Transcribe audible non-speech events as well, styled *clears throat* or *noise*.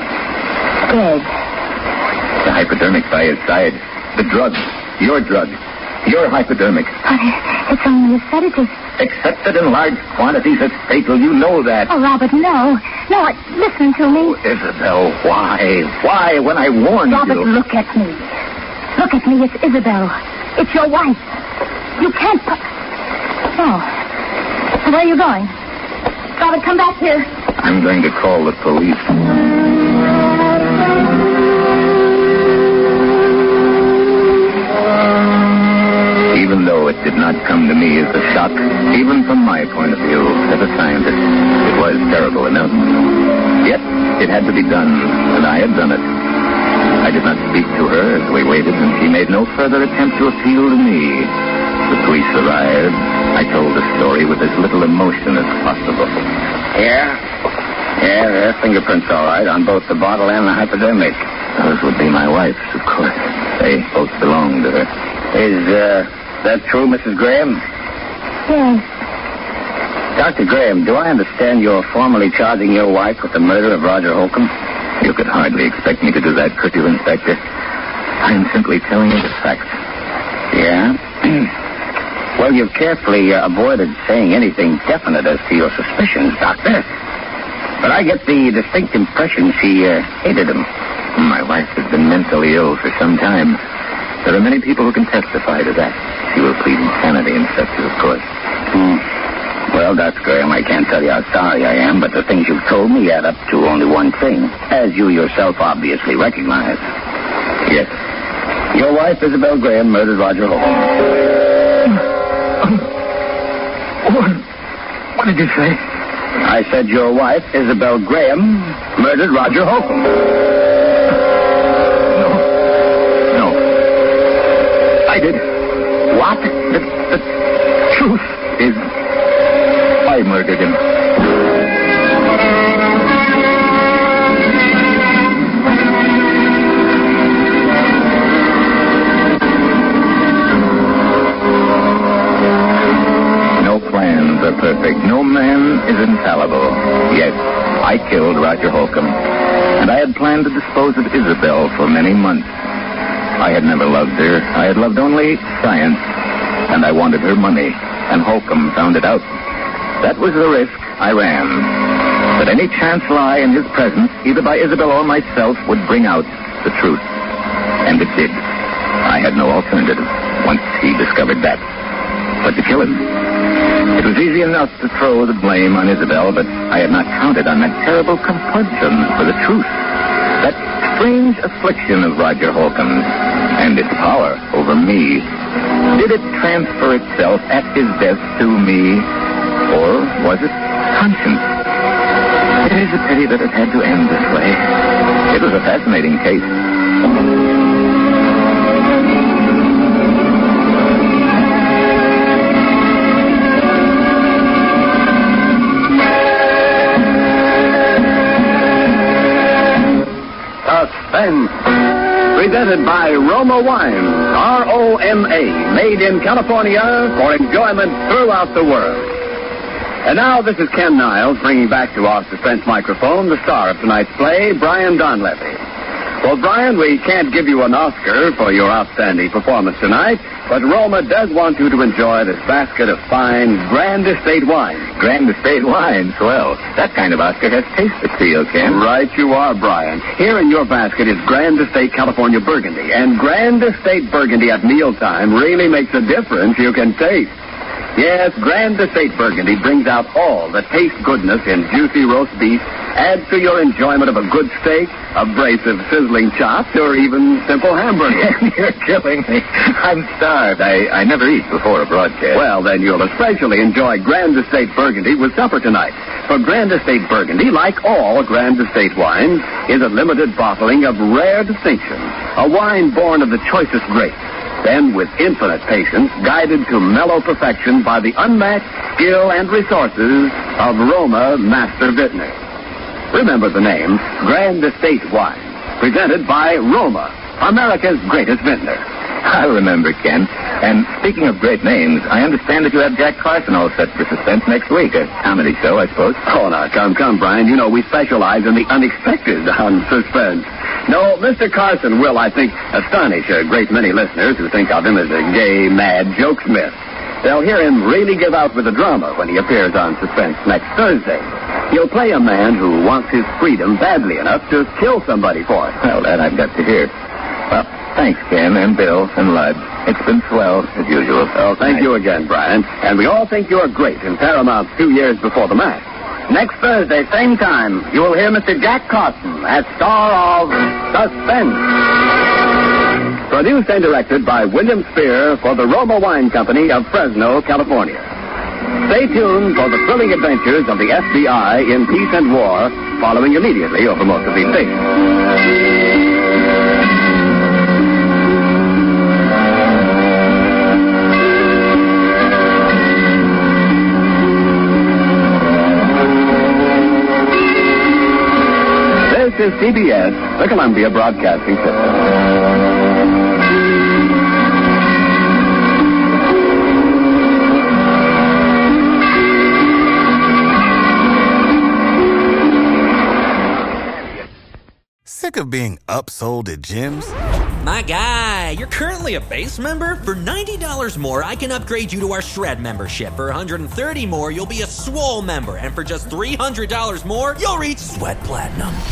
Dead. The hypodermic by his side. The drug. Your drug. Your hypodermic. But it's only a sedative. Except that in large quantities it's fatal. You know that. Oh, Robert, no. No, listen to me. Oh, Isabel, why? Why when I warned Robert, you? Robert, look at me. Look at me. It's Isabel. It's your wife. You can't. pu- Oh. Where are you going? Robert, come back here. I'm going to call the police. Even though it did not come to me as a shock, even from my point of view as a scientist, it was terrible enough. Yet it had to be done, and I had done it. I did not speak to her as we waited, and she made no further attempt to appeal to me. The police arrived. I told the story with as little emotion as possible. Yeah? Yeah, there are fingerprints all right on both the bottle and the hypodermic. Those would be my wife's, of course. They both belong to her. Is, uh, that true, Mrs. Graham? Yes. Dr. Graham, do I understand you're formally charging your wife with the murder of Roger Holcomb? You could hardly expect me to do that, could you, Inspector? I'm simply telling you the facts. Yeah? *clears throat* well, you've carefully uh, avoided saying anything definite as to your suspicions, Doctor. But I get the distinct impression she uh, hated him. My wife has been mentally ill for some time. There are many people who can testify to that. She will plead insanity, Inspector, of course. Hmm. Well, Dr. Graham, I can't tell you how sorry I am, but the things you've told me add up to only one thing, as you yourself obviously recognize. Yes. Your wife, Isabel Graham, murdered Roger Holcomb. Oh, what did you say? I said your wife, Isabel Graham, murdered Roger Holcomb. No. No. I did. What? The, the truth is, I murdered him. Infallible. Yes, I killed Roger Holcomb. And I had planned to dispose of Isabel for many months. I had never loved her. I had loved only science. And I wanted her money. And Holcomb found it out. That was the risk I ran. That any chance lie in his presence, either by Isabel or myself, would bring out the truth. And it did. I had no alternative once he discovered that. But to kill him. It was easy enough to throw the blame on Isabel, but I had not counted on that terrible compunction for the truth. That strange affliction of Roger Holcomb and its power over me. Did it transfer itself at his death to me, or was it conscience? It is a pity that it had to end this way. It was a fascinating case. Presented by Roma Wines, R-O-M-A, made in California for enjoyment throughout the world. And now this is Ken Niles bringing back to our suspense microphone the star of tonight's play, Brian Donlevy. Well, Brian, we can't give you an Oscar for your outstanding performance tonight, but Roma does want you to enjoy this basket of fine Grand Estate wine. Grand Estate wine, swell. That kind of Oscar has taste appeal, Ken. Right you are, Brian. Here in your basket is Grand Estate California Burgundy, and Grand Estate Burgundy at mealtime really makes a difference you can taste. Yes, Grand Estate Burgundy brings out all the taste goodness in juicy roast beef, adds to your enjoyment of a good steak, a brace of sizzling chops, or even simple hamburger. *laughs* You're killing me. I'm starved. I, I never eat before a broadcast. Well, then you'll especially enjoy Grand Estate Burgundy with supper tonight. For Grand Estate Burgundy, like all Grand Estate wines, is a limited bottling of rare distinction, a wine born of the choicest grapes. Then, with infinite patience, guided to mellow perfection by the unmatched skill and resources of Roma Master Vintner. Remember the name Grand Estate Wine, presented by Roma, America's greatest vintner. *laughs* I remember, Ken. And speaking of great names, I understand that you have Jack Carson all set for suspense next week. A comedy show, I suppose. Oh, now, come, come, Brian. You know we specialize in the unexpected on suspense. No, Mr. Carson will, I think, astonish a great many listeners who think of him as a gay, mad jokesmith. They'll hear him really give out with the drama when he appears on Suspense next Thursday. He'll play a man who wants his freedom badly enough to kill somebody for it. Well, that I've got to hear. Well, thanks, Ken, and Bill, and Lud. It's been swell, as usual. Oh, thank you again, Brian. And we all think you're great in Paramount two years before the mast. Next Thursday, same time, you will hear Mr. Jack Carson as star of Suspense. Produced and directed by William Spier for the Roma Wine Company of Fresno, California. Stay tuned for the thrilling adventures of the FBI in peace and war, following immediately over most of these stations. This is CBS, the Columbia Broadcasting System. Of being upsold at gyms? My guy, you're currently a base member. For $90 more, I can upgrade you to our Shred membership. For 130 more, you'll be a Swole member. And for just $300 more, you'll reach Sweat Platinum.